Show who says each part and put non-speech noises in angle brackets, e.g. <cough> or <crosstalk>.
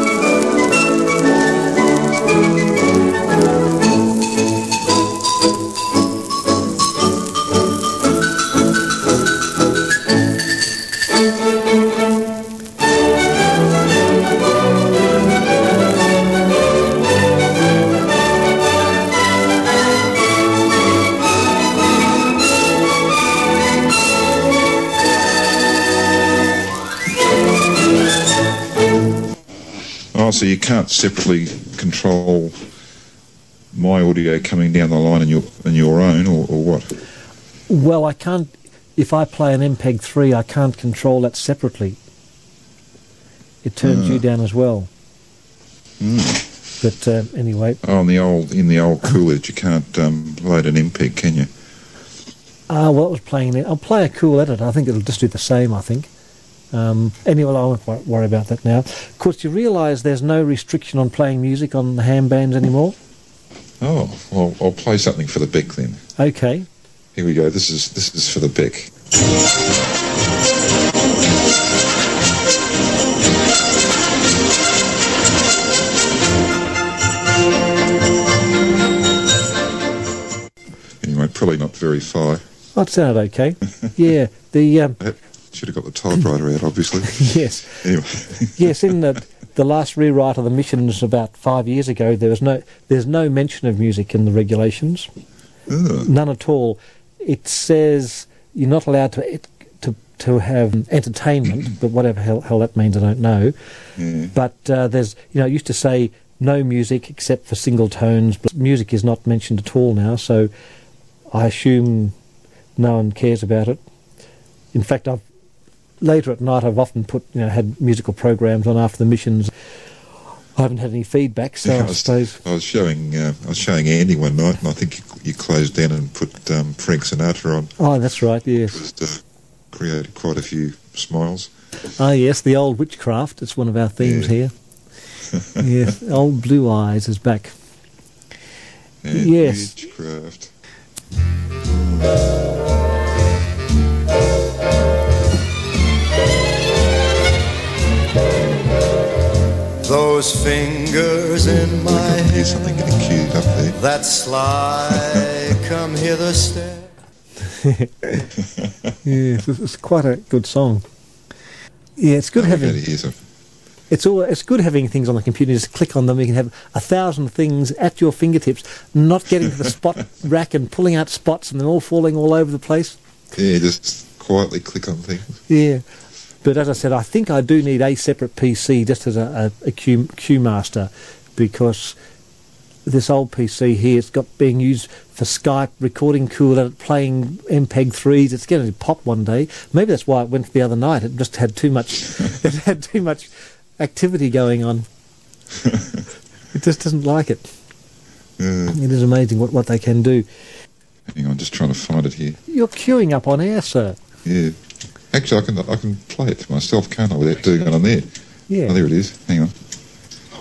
Speaker 1: Oh, so you can't separately control my audio coming down the line and your and your own, or, or what?
Speaker 2: Well, I can't. If I play an MPEG 3, I can't control that separately. It turns you down as well. But uh, anyway,
Speaker 1: Oh, in the old in the old Coolidge, you can't um, load an MPEG, can you?
Speaker 2: ah, well, it was playing it. I'll play a cool edit. I think it'll just do the same, I think. Um, anyway, I won't wor- worry about that now. Of course, you realise there's no restriction on playing music on the ham bands anymore?
Speaker 1: Oh, well, I'll play something for the Beck then.
Speaker 2: Okay.
Speaker 1: Here we go. This is this is for the Beck. Anyway, probably not very far.
Speaker 2: That sounded okay. yeah, the. Um,
Speaker 1: Should have got the typewriter
Speaker 2: <laughs>
Speaker 1: out, obviously.
Speaker 2: yes. <laughs>
Speaker 1: anyway.
Speaker 2: Yes, in the the last rewrite of the missions about five years ago, there was no there's no mention of music in the regulations,
Speaker 1: Ugh.
Speaker 2: none at all. It says you're not allowed to it, to to have entertainment, but whatever hell, hell that means, I don't know.
Speaker 1: Yeah.
Speaker 2: But uh, there's you know it used to say no music except for single tones, but music is not mentioned at all now. So I assume no one cares about it. In fact, I've later at night I've often put you know had musical programs on after the missions. I haven't had any feedback, so
Speaker 1: Yeah,
Speaker 2: I suppose
Speaker 1: I was showing uh, I was showing Andy one night, and I think you, you closed down and put um, Frank Sinatra on.
Speaker 2: oh, that's right, yes,
Speaker 1: Just uh, created quite a few smiles.
Speaker 2: ah, yes, the old witchcraft. It's one of our themes <laughs>
Speaker 1: Yeah.
Speaker 2: here. yes, old blue eyes is back.
Speaker 1: And
Speaker 2: Yes.
Speaker 1: witchcraft.
Speaker 3: Those fingers in
Speaker 1: I
Speaker 3: my
Speaker 1: think I can hear
Speaker 3: hair,
Speaker 1: something getting queued up there.
Speaker 3: that sly come hither stare.
Speaker 2: Yes, it's- it's quite a good song. Yeah, it's good
Speaker 1: Oh,
Speaker 2: having
Speaker 1: gotta hear some-
Speaker 2: It's all. It's good having things on the computer. Just click on them. You can have a thousand things at your fingertips. Not getting to <laughs> the spot rack and pulling out spots and they're all falling all over the place.
Speaker 1: Yeah, just quietly click on things.
Speaker 2: Yeah. But as I said, I think I do need a separate PC just as a, a, a Q, Q master because this old PC here it's got being used for Skype, recording cool at it, playing MPEG threes. It's going to pop one day. Maybe that's why it went the other night. It just had too much. <laughs> it had too much activity going on. it just doesn't like it.
Speaker 1: Uh,
Speaker 2: It is amazing what, what they can do.
Speaker 1: hang on, just trying to find it here.
Speaker 2: You're queuing up on air, sir.
Speaker 1: Yeah. Actually, I can I can play it myself, can't I? Without doing it on there.
Speaker 2: Yeah.
Speaker 1: Oh, there it is. Hang on.